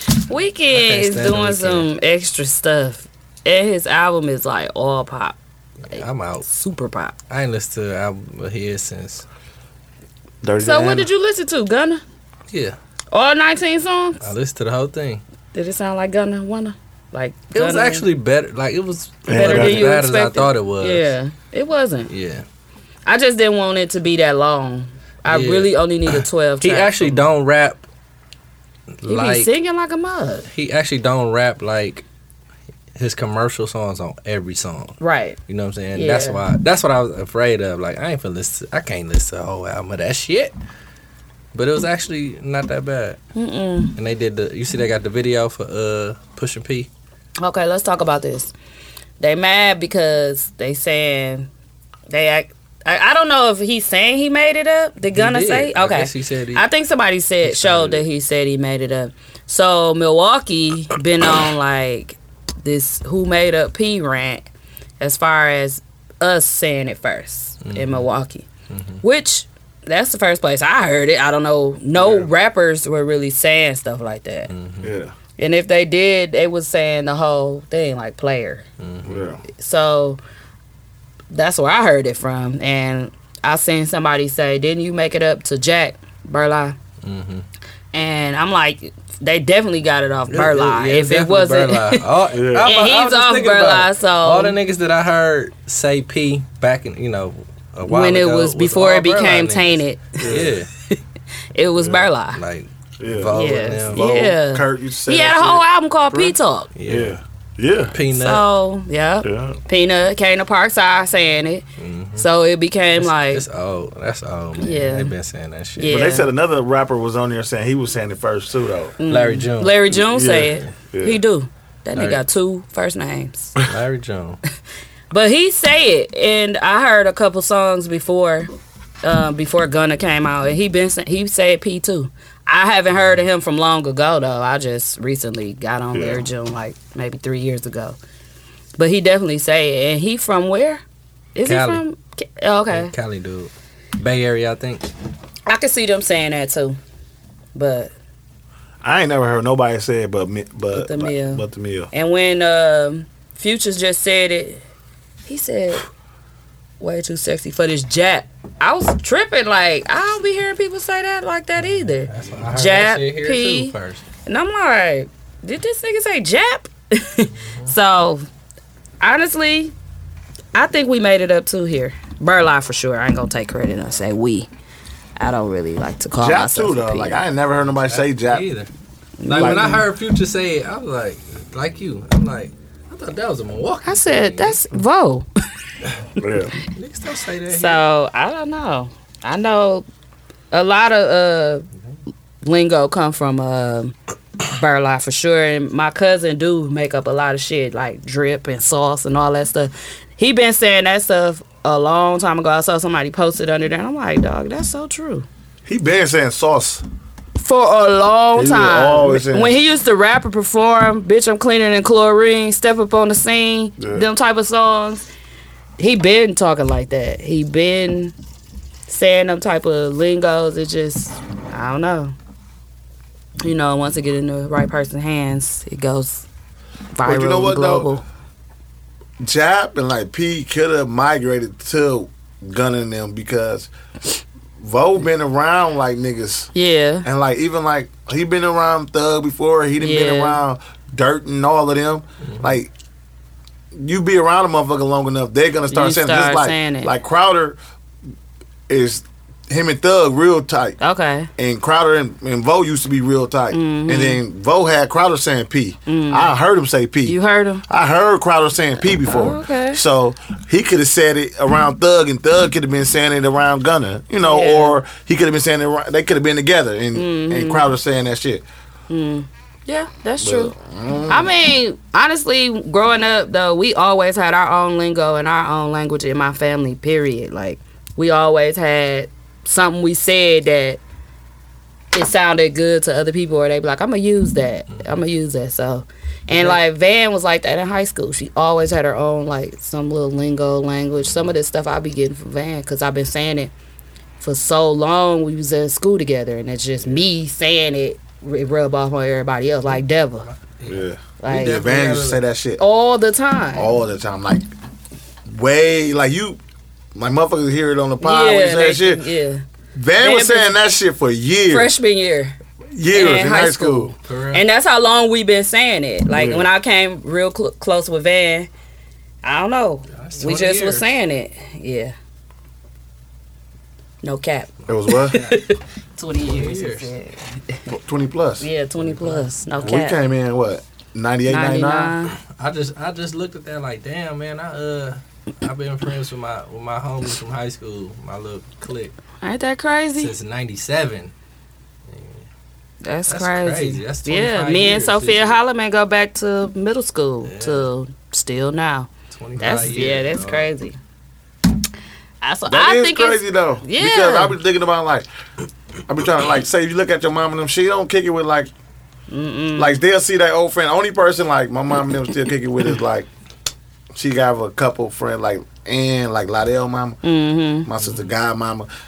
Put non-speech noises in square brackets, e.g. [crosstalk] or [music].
Weekend is stand the doing Weeknd. some extra stuff, and his album is like all pop, I'm out. super pop. I ain't listened to an album of his since. Dirty [laughs] So, what Diana. did you listen to, Gunna? Yeah, All 19 songs? I listened to the whole thing. Did it sound like Gunna? Wanna? Like It was Gunna? actually better. Like it was Better wasn't than as you bad as I expected? thought it was. Yeah, it wasn't. yeah. I just didn't want it to be that long. I Yeah. really only need [coughs] a 12 He track. actually don't rap. He be Like singing like a mug. he actually don't rap like his commercial songs on every song. Right. You know what I'm saying? Yeah. That's why. That's what I was afraid of. Like I ain't finna listen. I can't listen to a whole album of that shit. But it was actually not that bad. Mm-mm. And they did the. You see, they got the video for uh Pushing P. Okay, let's talk about this. They mad because they saying they act. I, I don't know if he's saying he made it up. They gonna did. say I okay. guess he said he- I think somebody said showed that he said he made it up. So Milwaukee been on like this who made up P rant as far as us saying it 1st in Milwaukee, which that's the first place I heard it. I don't know. No rappers were really saying stuff like that. Yeah. And if they did, they was saying the whole thing like player. Yeah. So that's where I heard it from. And I seen somebody say, "Didn't you make it up to Jack Burline?" And I'm like, they definitely got it off Burline. Mm-hmm. Yeah, if it definitely wasn't, [laughs] Burline. All- Yeah. I was- I And was he's just off thinking about Burline, it. so- all the niggas that I heard say P back in you know a while when it ago was before all it became Burline niggas. tainted, Yeah, it was Burline. like Yeah. Vogue Yes. and them. Vogue, Yeah. Kurt, you said He had a that whole album called P Talk. shit. Yeah. Yeah. Peanut. So yeah, Yeah. Peanut came to Parkside saying it. So it became like Mm-hmm. it's old. That's old. Man. Yeah. Yeah, they been saying that shit. Yeah. But they said another rapper was on there saying he was saying it first too though. Larry Jones. Larry June Yeah. said. Yeah. He do. That nigga Larry- got two first names. Larry Jones. But he say it, and I heard a couple songs before, uh, before Gunna came out, and he been sa- he said P two. I haven't heard of him from long ago though. I just recently got on Larry June like maybe three years ago. But he definitely say it, and he from where? Is Cali. he from? Ca- Okay, Cali dude. Bay Area, I think. I can see them saying that too. But I ain't never heard nobody say it but me, But but the meal. But the meal. and when um, Futures just said it, he said, "Way too sexy for this jap." I was tripping like I don't be hearing people say that like that either. That's what I heard that Jap, shit here, P. too, first. And I'm like, did this nigga say Jap? [laughs] so, honestly, I think we made it up to here. Burla for sure. I ain't gonna take credit and say we. I don't really like to call Jap myself too a though. P. Like I ain't never heard nobody say Jap. either. Like, when I heard Future say it, I was like, like you. I'm like, I thought that was a Milwaukee. I said thing. that's Vo. Yeah. niggas don't say that. here. So I don't know. I know a lot of uh, lingo come from uh, Burla for sure, and my cousin do make up a lot of shit like drip and sauce and all that stuff. He been saying that stuff a long time ago. I saw somebody posted under there, and I'm like, dog, that's so true. He been saying sauce. For a long He was time, always saying- when he used to rap and perform, bitch, I'm cleaning in chlorine, step up on the scene, Yeah. them type of songs. He been talking like that. He been saying them type of lingos. It just, I don't know. You know, once it get in the right person's hands, it goes viral, But you know what, though? global. Jap and like P could have migrated to gunning them because Vogue been around like niggas. Yeah, And like even like he been around Thug before, he done been Yeah. around Dirt and all of them. Like you be around a motherfucker long enough, they're gonna start You saying start just like saying it. like Crowder is him and Thug real tight. okay. And Crowder and, and Vo used to be real tight. Mm-hmm. And then Vo had Crowder saying P. I heard him say P. You heard him. I heard Crowder saying P before. Oh, okay. So he could have said it around Thug, and Thug could have been saying it around Gunner, you know, Yeah. Mm-hmm. or he could have been saying it. Around, they could have been together, and, and Crowder saying that shit. Yeah, that's true. I mean, honestly, growing up though, we always had our own lingo and our own language in my family. Period. Like we always had something we said that it sounded good to other people, or they be like, "I'm gonna use that. I'm gonna use that." So, and like Van was like that in high school. She always had her own like some little lingo language. Some of this stuff I be getting from Van because I've been saying it for so long we was in school together and it's just me saying it it rub off on everybody else like devil Yeah. like Oh. The Van used to say that shit all the time all the time, like way like you. Like motherfuckers hear it on the pod when you say they- that shit. yeah Van was Van saying that shit for years, freshman year years in in high high school. For real. and that's how long we've been saying it like Yeah. when i came real cl- close with van i don't know That's we 20 just was years. saying it yeah no cap It [laughs] was what 20 years, years. twenty plus. yeah 20 plus no We cap came in what 98, 99? 99 I just I just looked at that like, damn man, I uh I've been friends with my with my homies from high school, my little clique ain't that crazy since '97. That's, That's crazy. crazy. That's yeah. 25 Me and years, Sophia isn't it? Holloman go back to middle school Yeah. to still now. 25 That's years, yeah. That's dog. crazy. I, so That I is think crazy it's though. Yeah. Because I was thinking about like I be trying to like say if you look at your mom and them, she don't kick it with like like they'll see that old friend. Only person like my mom and them still kick it with is like she got a couple friend like and like Ladell mama, Mm-hmm. my sister God mama.